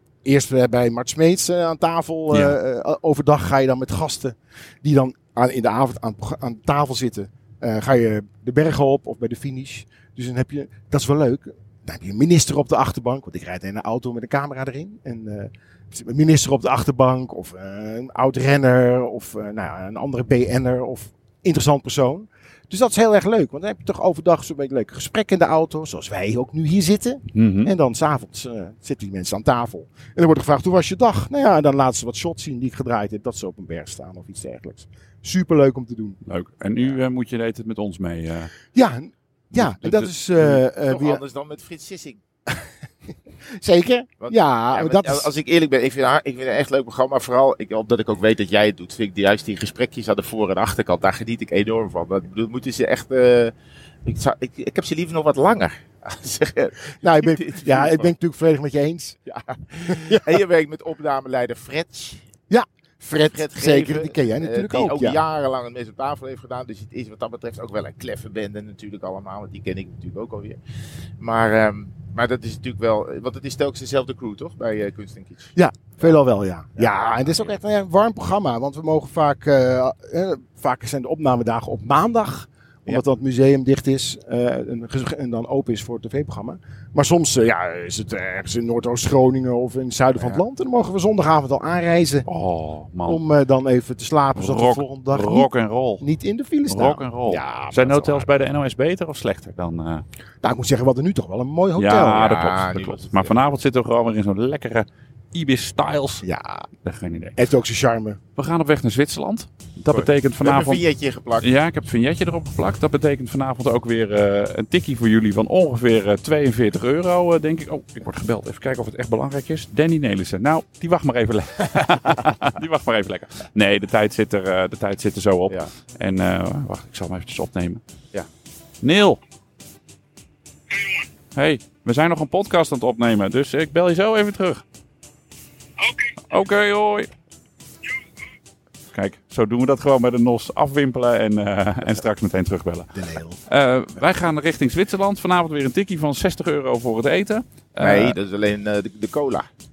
eerst eh, bij Mart Smeets eh, aan tafel. eh, Ja. eh, overdag ga je dan met gasten die dan aan, in de avond aan, aan tafel zitten. eh, ga je de bergen op of bij de finish. Dus dan heb je, dat is wel leuk. Dan heb je een minister op de achterbank. Want ik rijd in een auto met een camera erin. En eh, er zit een minister op de achterbank. Of eh, een oud renner. Of eh, nou, ja, een andere BN'er. Of interessant persoon. Dus dat is heel erg leuk. Want dan heb je toch overdag zo'n beetje leuke gesprekken in de auto. Zoals wij ook nu hier zitten. Mhm. En dan s'avonds eh zitten die mensen aan tafel. En dan wordt gevraagd, hoe was je dag? Nou ja, en dan laten ze wat shots zien die ik gedraaid heb. Dat ze op een berg staan of iets dergelijks. Superleuk om te doen. Leuk. En nu eh, moet je de hele tijd met ons mee. eh. Ja, en- ja Dus- en dat dus- is eh, eh, Toch weer... anders dan met Frits Sissing. Zeker? Want- ja, Ja, maar want dat is... Als ik eerlijk ben, ik vind, haar, ik vind het een echt leuk programma. Vooral ik, omdat ik ook weet dat jij het doet, vind ik die- juist die gesprekjes aan de voor- en achterkant, daar geniet ik enorm van. Dat, dat moeten ze echt... eh, ik, zou- ik, ik heb ze liever nog wat langer. Zeg, eh, Nou, ik ben, Dit is ja, ik ben hiervan. natuurlijk volledig met je eens. ja. En je werkt met opnameleider Frets. Fred, Fred zeker. Geven, Die ken jij eh, natuurlijk die ook. ja. jarenlang het mes op tafel heeft gedaan. Dus het is wat dat betreft ook wel een kleffe bende natuurlijk allemaal. Want die ken ik natuurlijk ook alweer. Maar, ehm, maar dat is natuurlijk wel... Want het is telkens dezelfde crew, toch? Bij eh Kunst en Kitsch. Veelal wel, ja. Ja. Ja, en het is ook echt een warm programma. Want we mogen vaak... eh, eh, vaak zijn de opnamedagen op maandag. Omdat dan het museum dicht is. eh, en, ge- en dan open is voor het tv-programma. Maar soms eh, ja, is het ergens in Noordoost-Groningen of in het zuiden van het Ja. land. En dan mogen we zondagavond al aanreizen. Oh, man. Om eh, dan even te slapen. Zodat Rock- we de volgende dag niet- rock en roll. niet, in de file staan. Rock en roll. Ja, Zijn dat is hotels bij de NOS beter of slechter dan... eh, Nou, ik moet zeggen, we hadden nu toch wel een mooi hotel. Ja, dat Ja, klopt. die was het, Dat klopt. Maar ja. vanavond zitten we gewoon weer in zo'n lekkere Ibis Styles. ja. Dat geen idee. Heeft ook zijn charme. We gaan op weg naar Zwitserland. Dat betekent We hebben een vanavond... vignetje geplakt. Ja, ik heb het vignetje erop geplakt. Dat betekent vanavond ook weer eh, een tikkie voor jullie van ongeveer eh, 42 euro, eh, denk ik. Oh, ik word gebeld. Even kijken of het echt belangrijk is. Danny Nelissen. Nou, die wacht maar even lekker. die wacht maar even lekker. Nee, de tijd zit er, eh, de tijd zit er zo op. Ja. En eh, wacht, ik zal hem eventjes opnemen. Ja. Neil. Hey, we zijn nog een podcast aan het opnemen, dus ik bel je zo even terug. Oké. Oké, hoi. Kijk, zo doen we dat gewoon bij de NOS. Afwimpelen en, eh, en straks meteen terugbellen. De Neel. Eh, wij gaan richting Zwitserland. Vanavond weer een tikkie van 60 euro voor het eten. Eh, Nee, dat is alleen eh, de, de cola.